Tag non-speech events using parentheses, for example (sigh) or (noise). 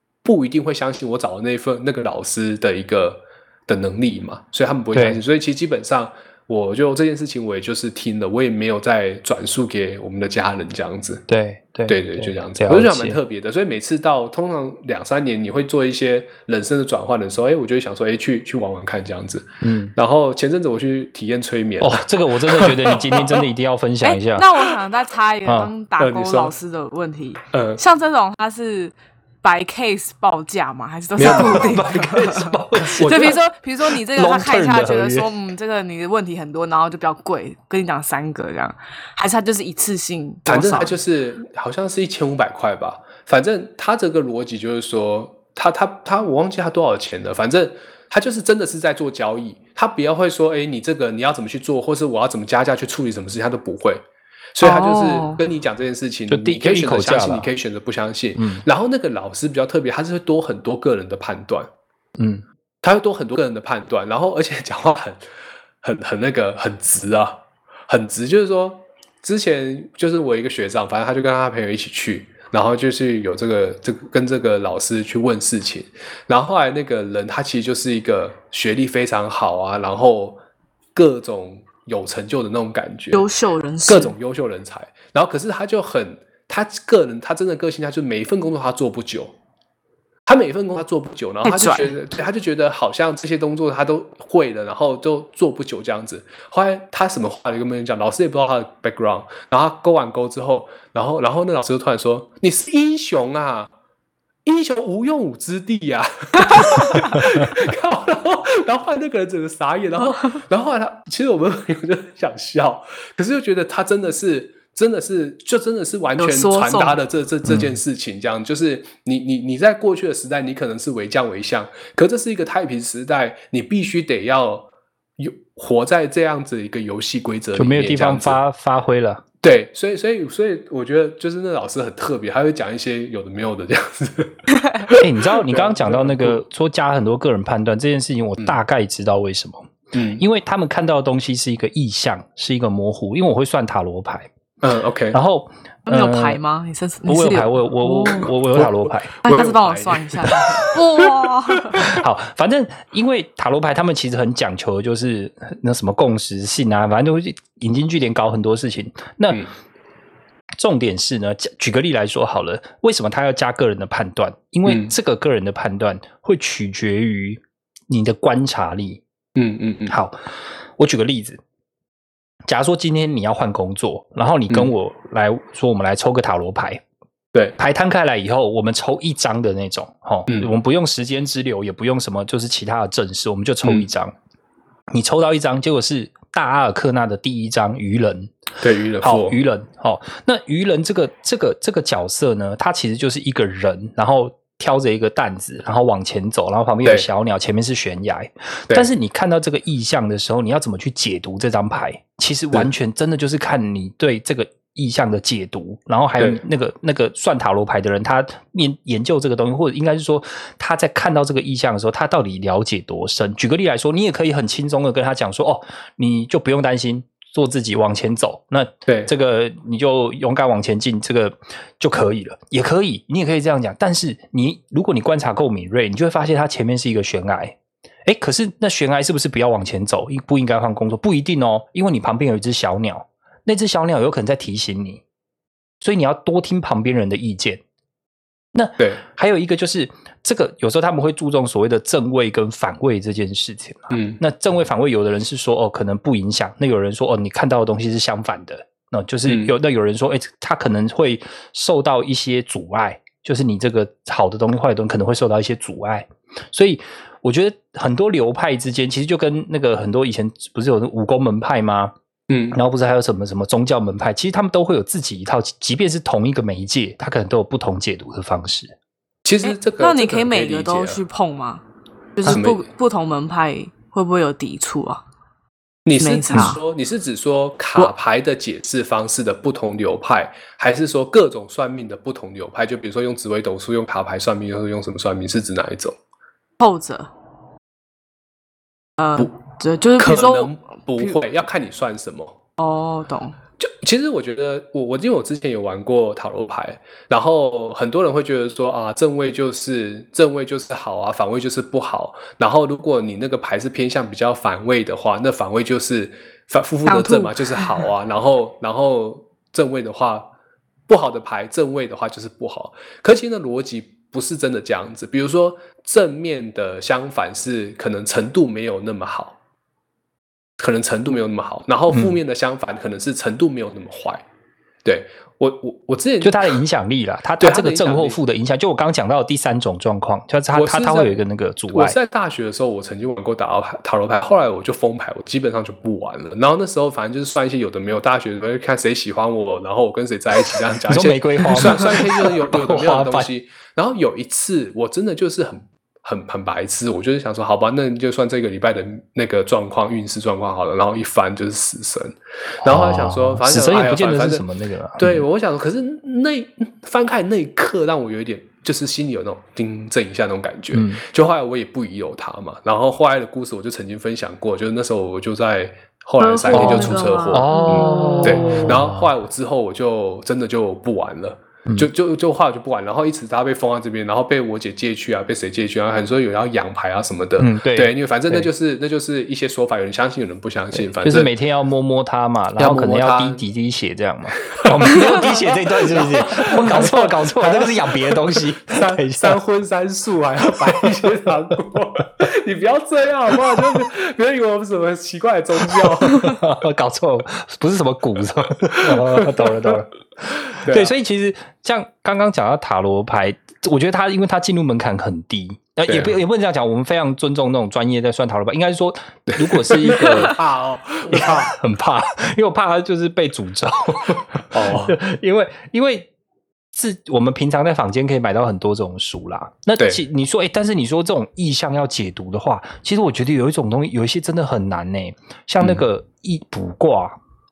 不一定会相信我找的那份那个老师的一个的能力嘛，所以他们不会相信。对所以其实基本上。我就这件事情，我也就是听了，我也没有再转述给我们的家人这样子。对对对对，就这样子，了我就觉得蛮解特别的。所以每次到通常两三年，你会做一些人生的转换的时候，哎，我就会想说，哎，去去玩玩看这样子。嗯，然后前阵子我去体验催眠，哦，这个我真的觉得你今天真的一定要分享哎。一下那我想再插一个啊刚打呃勾你说老师的问题，嗯，像这种他是白 case 报价吗？还是都 (laughs) 没 (laughs) 是有固定的？就我觉比如得说，比如说你这个 Long 他看一下 term 的觉得说，合嗯，这个你的问题很多，然后就比较贵，跟你讲三个这样，还是他就是一次性多反正少它就是好像是一千五百块吧，反正它这个逻辑就是说，他他他，我忘记他多少钱了，反正。他就是真的是在做交易，他不要会说，哎，你这个你要怎么去做，或是我要怎么加价去处理什么事情，他都不会。所以他就是哦跟你讲这件事情，就第你可以选择相一口价信，啦你可以选择不相信。嗯然后那个老师比较特别，他是会多很多个人的判断，嗯，他会多很多个人的判断，然后而且讲话很 (laughs) 很很那个很直啊，很直，就是说之前就是我一个学长，反正他就跟他朋友一起去。然后就是有这个这个跟这个老师去问事情，然后后来那个人他其实就是一个学历非常好啊，然后各种有成就的那种感觉，优秀人士各种优秀人才。然后可是他就很他个人他真的个性，他就每一份工作他做不久，他每份工他做不久，然后他就太拽觉得，对他就觉得好像这些动作他都会了，然后都做不久这样子。后来他什么话都跟别人讲，老师也不知道他的 background。然后他勾完勾之后，然后然后那老师就突然说：“你是英雄啊！”英雄无用武之地啊呀、靠！然后，然后后来那个人整个傻眼，然后， (laughs) 然后后来他，其实我们朋友就很想笑，可是又觉得他真的是，真的是，就真的是完全有说传达中的这这嗯这件事情，这样、就是你你你在过去的时代，你可能是为将为相，可这是一个太平时代，你必须得要有活在这样子一个游戏规则里就面，没有地这样方子发发挥 (laughs) 了。对，所以所以所以，我觉得就是那老师很特别，他会讲一些有的没有的这样子。哎、你知道你刚刚讲到那啊个说加很多个人判断这件事情，我大概知道为什么，嗯因为他们看到的东西是一个意象，是一个模糊。因为我会算塔罗牌， (laughs) 嗯，OK，然后他们有呃牌吗？你是你我是有牌，我有我我哦我我有塔罗牌。那我下有次帮我牌算一下。 (laughs) 哇，好，反正因为塔罗牌他们其实很讲求，就是那什么共识性啊，反正就会引经据典搞很多事情。那、嗯重点是呢，举举个例来说好了，为什么他要加个人的判断？因为嗯这个个人的判断会取决于你的观察力。嗯嗯嗯，好，我举个例子。假如说今天你要换工作，然后你跟嗯我来说，我们来抽个塔罗牌，对，牌摊开来以后，我们抽一张的那种，哦，嗯我们不用时间之流，也不用什么，就是其他的正式，我们就抽一张。你抽到一张，结果是大阿尔克纳的第一张愚人，对，娱乐好，富，愚人，好、那愚人这个这个这个角色呢，他其实就是一个人，然后挑着一个担子，然后往前走，然后旁边有对小鸟，前面是悬崖。对但是你看到这个意象的时候，你要怎么去解读这张牌？其实完全真的就是看你对这个。意象的解读，然后还有对那个那个算塔罗牌的人，他研研究这个东西，或者应该是说他在看到这个意象的时候，他到底了解多深？举个例来说，你也可以很轻松的跟他讲说，哦，你就不用担心，做自己往前走。那对这个你就勇敢往前进，这个就可以了，也可以，你也可以这样讲。但是你如果你观察够敏锐，你就会发现它前面是一个悬崖。哎，可是那悬崖是不是不要往前走？应不应该换工作？不一定哦，因为你旁边有一只小鸟，那只小鸟有可能在提醒你，所以你要多听旁边人的意见。对，还有一个就是，这个有时候他们会注重所谓的正位跟反位这件事情啊。嗯那正位反位，有的人是说哦，可能不影响；那有人说哦，你看到的东西是相反的。那、就是嗯有、那有人说，哎、他可能会受到一些阻碍，就是你这个好的东西、坏的东西可能会受到一些阻碍。所以我觉得很多流派之间，其实就跟那个很多以前不是有那武功门派吗？嗯然，后不是还有什么什么宗教门派，其实他们都会有自己一套，即便是同一个媒介，他可能都有不同解读的方式。其实这个哎那你这个可以每理个解都啊去碰吗？就啊是每不不同门派会不会有抵触啊？你是没指差说你是指说卡牌的解释方式的不同流派，还是说各种算命的不同流派？就比如说用紫微斗数、用卡牌算命，又是用什么算命？是指哪一种？后者，呃不，就就是比可如说能不比如会，要看你算什么。哦，懂，就其实我觉得我，我因为我之前有玩过塔罗牌，然后很多人会觉得说啊，正位就是正位就是好啊，反位就是不好。然后如果你那个牌是偏向比较反位的话，那反位就是反负负得正嘛，挡兔就是好啊。然后然后正位的话，不好的牌正位的话就是不好。可其实呢，逻辑不是真的这样子。比如说正面的相反是可能程度没有那么好，可能程度没有那么好，然后嗯负面的相反可能是程度没有那么坏。对我我我之前就它的影响力啦，它对它这它的个影响正或力负的影响，就我刚刚讲到的第三种状况，就是它我它是它在会有一个那个阻我碍是。在大学的时候，我曾经玩过塔罗牌，塔罗牌，后来我就封牌，我基本上就不玩了。然后那时候反正就是算一些有的没有，大学就看谁喜欢我，然后我跟谁在一起这样讲。 (laughs) 你说一些玫瑰花吗算算一些就 (laughs) 是有有的没有花的东瓣西。然后有一次，我真的就是很。很很白痴，我就是想说，好吧，那你就算这个礼拜的那个状况、运势状况好了，然后一翻就是死神，然后还想说，哦反正死神哎也呀不见得反是什正么那个啦。对，嗯，我想，可是那翻开那一刻，让我有一点就是心里有那种叮震一下那种感觉。嗯就后来我也不疑有他嘛，然后后来的故事我就曾经分享过，就是那时候我就在哦后来三天就出车车祸那祸，嗯个吗哦对，然后后来来我之后我就真的就不玩了。嗯就就就话就不管，然后一直他被封在这边，然后被我姐借去啊，被谁借去啊，很说有人要养牌啊什么的，嗯对因为反正那就是那就是一些说法，有人相信，有人不相信，反就正是每天要摸摸它嘛，然要后摸可能摸要它滴几滴血这样 (laughs) 嘛。哦，没有滴血这一段是不是？我搞错了，搞错了，那个是养别的东西。等一三下三荤三素还要摆一些糖果， (laughs) 你不要这样好不好？就是不要以为我们什么奇怪的宗教。 (laughs) 搞错了，不是什么鼓是吧？哦 (laughs) 懂了懂了。对啊对，所以其实像刚刚讲到塔罗牌，我觉得它因为它进入门槛很低，呃，对啊也不也不能这样讲，我们非常尊重那种专业在算塔罗牌，应该是说，如果是一 (laughs) 个 (laughs) 怕哦，怕很怕，因为我怕它就是被诅咒。 (laughs) 哦，因为因为自我们平常在坊间可以买到很多这种书啦。那对其你说，哎、但是你说这种意象要解读的话，其实我觉得有一种东西，有一些真的很难呢、像嗯那个一卜卦，